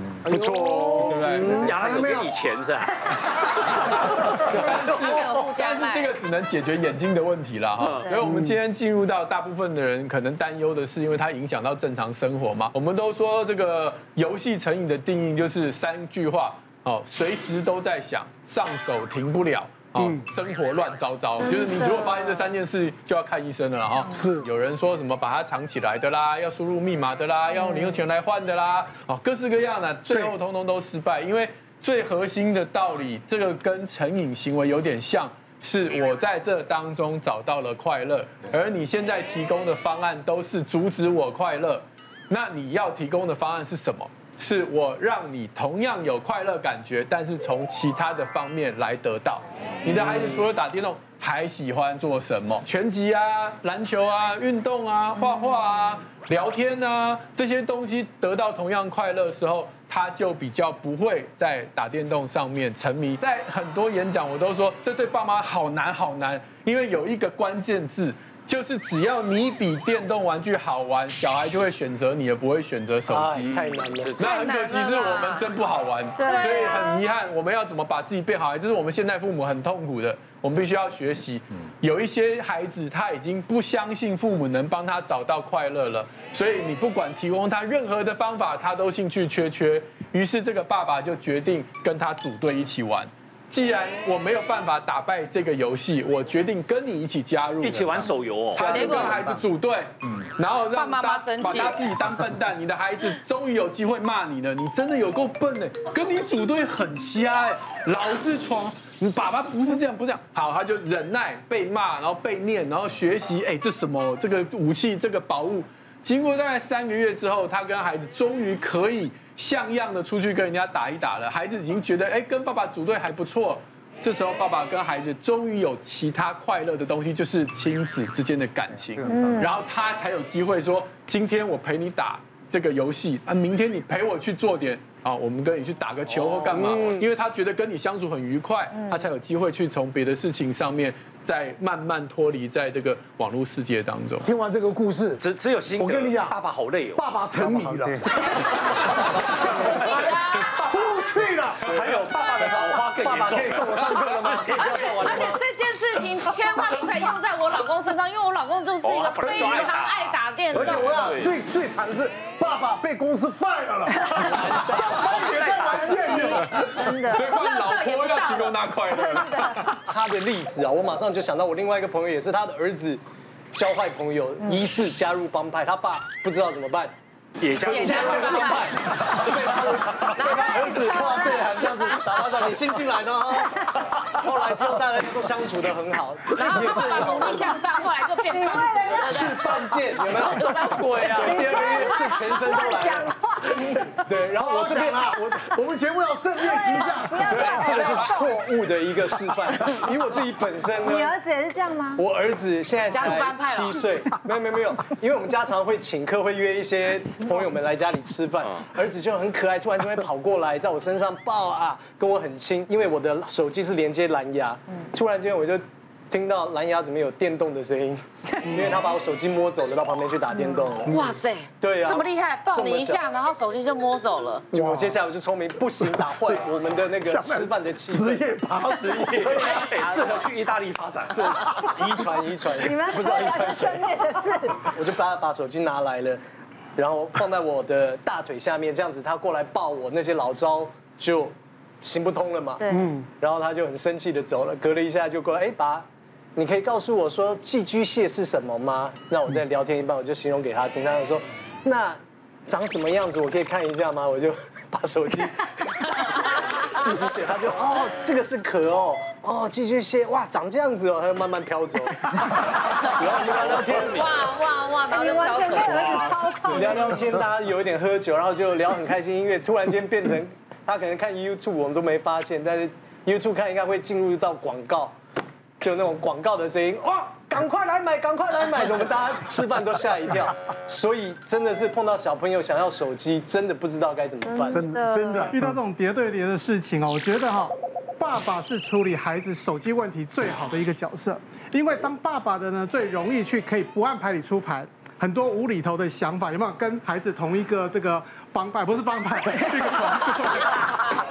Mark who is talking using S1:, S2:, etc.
S1: 不错哦
S2: 对不
S3: 哎
S2: 对？
S3: 亚兰有给你钱是吧？
S4: 啊他有附加
S2: 但是
S4: 卖
S2: 这个只能解决眼睛的问题了哈，所以我们今天进入到大部分的人可能担忧的是，因为它影响到正常生活嘛。我们都说这个游戏成瘾的定义就是三句话哦，随时都在想，上手停不了。哦，生活乱糟糟，就是你如果发现这三件事，就要看医生了啦哈。
S5: 是
S2: 有人说什么把它藏起来的啦，要输入密码的啦，要用零用钱来换的啦，哦，各式各样的，最后通通都失败，因为最核心的道理，这个跟成瘾行为有点像。是我在这当中找到了快乐，而你现在提供的方案都是阻止我快乐，那你要提供的方案是什么？是我让你同样有快乐感觉，但是从其他的方面来得到。你的孩子除了打电动，还喜欢做什么？拳击啊、篮球啊、运动啊、画画啊、聊天啊，这些东西得到同样快乐的时候，他就比较不会在打电动上面沉迷。在很多演讲我都说，这对爸妈好难好难，因为有一个关键字。就是只要你比电动玩具好玩，小孩就会选择你，而不会选择手
S1: 哎
S2: 机。
S1: 太难了。
S2: 那很可惜是我们真不好玩，
S6: 对啊
S2: 所以很遗憾，我们要怎么把自己变好？哎这是我们现代父母很痛苦的，我们必须要学习。
S3: 嗯
S2: 有一些孩子他已经不相信父母能帮他找到快乐了，所以你不管提供他任何的方法，他都兴趣缺缺。于是这个爸爸就决定跟他组队一起玩。既然我没有办法打败这个游戏，我决定跟你一起加入了，
S3: 一起玩手游哦。
S2: 他就跟孩子组队，然后让
S4: 爸妈妈
S2: 他
S4: 生气
S2: 把他自己当笨蛋。你的孩子终于有机会骂你了，你真的有够笨哎，跟你组队很瞎哎，老是闯。你爸爸不是这样，不是这样。好，他就忍耐被骂，然后被念，然后学习。哎，这什么？这个武器，这个宝物。经过大概三个月之后，他跟孩子终于可以像样的出去跟人家打一打了。孩子已经觉得，哎，跟爸爸组队还不错。这时候，爸爸跟孩子终于有其他快乐的东西，就是亲子之间的感情。然后他才有机会说：今天我陪你打这个游戏啊，明天你陪我去做点啊，我们跟你去打个球或干嘛？因为他觉得跟你相处很愉快，他才有机会去从别的事情上面再慢慢脱离在这个网络世界当中。
S5: 听完这个故事，
S3: 只只有心得，
S5: 我跟你讲
S3: 爸爸好累哦。
S5: 爸爸沉迷了，出去了。
S3: 还有爸爸的老花更
S1: 爸爸
S3: 严重
S1: 可以。送我上课了吗？可以不要
S4: 而且
S1: 再玩
S4: 而
S1: 了
S4: 且
S1: 吗？
S4: 这件事情千万不可以用在我老公身上，因为我老公就是一个非常爱打电动
S5: 而且我
S4: 的。
S5: 要啊最最惨的是，爸爸被公司 fire 了，上班也在玩电影。
S6: 真的
S2: 所以 换老婆要提供他快乐，
S1: 他的例子啊，我马上就想到我另外一个朋友，也是他的儿子交坏朋友，疑似加入帮派，他爸不知道怎么办，
S3: 也加
S4: 也
S3: 入
S4: 加
S1: 加入帮派，被他的被他儿子跨岁还这样子打巴掌，你新进来的哦。后来之后大家都相处的很好，
S4: 然后
S1: 也
S4: 他
S1: 是
S4: 爸爸
S1: 老
S4: 努力向上，后来就变胖子
S1: 是犯贱，有没有？
S3: 对啊，
S1: 对，第二个月是全身都来
S6: 讲
S1: 了。
S6: 话，你
S1: 对，然后我这边啊，我
S5: 我们节目要正面形象，
S6: 不要
S1: 对
S6: 乱，
S1: 这个是错误的一个示范。以我自己本身呢
S6: 你，儿子也是这样吗？
S1: 我儿子现在
S4: 加入
S1: 才
S4: 帮派了
S1: 七岁，没有没有没有，因为我们家常会请客，会约一些朋友们来家里吃饭，儿子就很可爱，突然就会跑过来，在我身上抱啊，跟我很亲，因为我的手机是连接蓝牙，
S4: 嗯
S1: 突然间我就。听到蓝牙怎么有电动的声音？因为他把我手机摸走了，到旁边去打电动了。
S4: 哇塞，
S1: 对啊
S4: 这么厉害，抱你一
S1: 这么
S4: 下，然后手机就摸走了。
S1: 我接下来我就聪明，不行，打坏我们的那个吃饭的气
S5: 职
S1: 氛，
S5: 业爬职业。
S3: 哎适合去意大利发 展。
S1: 遗传遗传。
S6: 你们
S1: 不知道遗传谁
S6: 正。面的事，
S1: 我就把把手机拿来了，然后放在我的大腿下面，这样子他过来抱我，那些老招就行不通了嘛。
S6: 对，
S1: 然后他就很生气的走了，隔了一下就过来，哎，爸，你可以告诉我说寄居蟹是什么吗？那我在聊天一半，我就形容给他听，他就说，那长什么样子，我可以看一下吗？我就把手机寄居蟹，他就哦，这个是壳哦，哦，寄居蟹，哇，长这样子哦，他就慢慢飘走。 然后我们聊聊天，
S4: 哇哇哇，然后
S6: 你
S4: 就
S6: 完
S4: 飘
S6: 全
S4: 走
S6: 被。儿子操控。
S1: 聊聊天，大家有一点喝酒，然后就聊很开心，音乐突然间变成他可能看 YouTube 我们都没发现，但是 YouTube 看应该会进入到广告，就那种广告的声音，哇，赶快来买，赶快来买，我们大家吃饭都吓一跳，所以真的是碰到小朋友想要手机，真的不知道该怎么办。
S5: 真的真的
S7: 遇到这种叠对叠的事情哦，我觉得哈、爸爸是处理孩子手机问题最好的一个角色，因为当爸爸的呢，最容易去可以不按牌理出牌。很多无厘头的想法，有没有跟孩子同一个这个帮派？不是帮派，这个团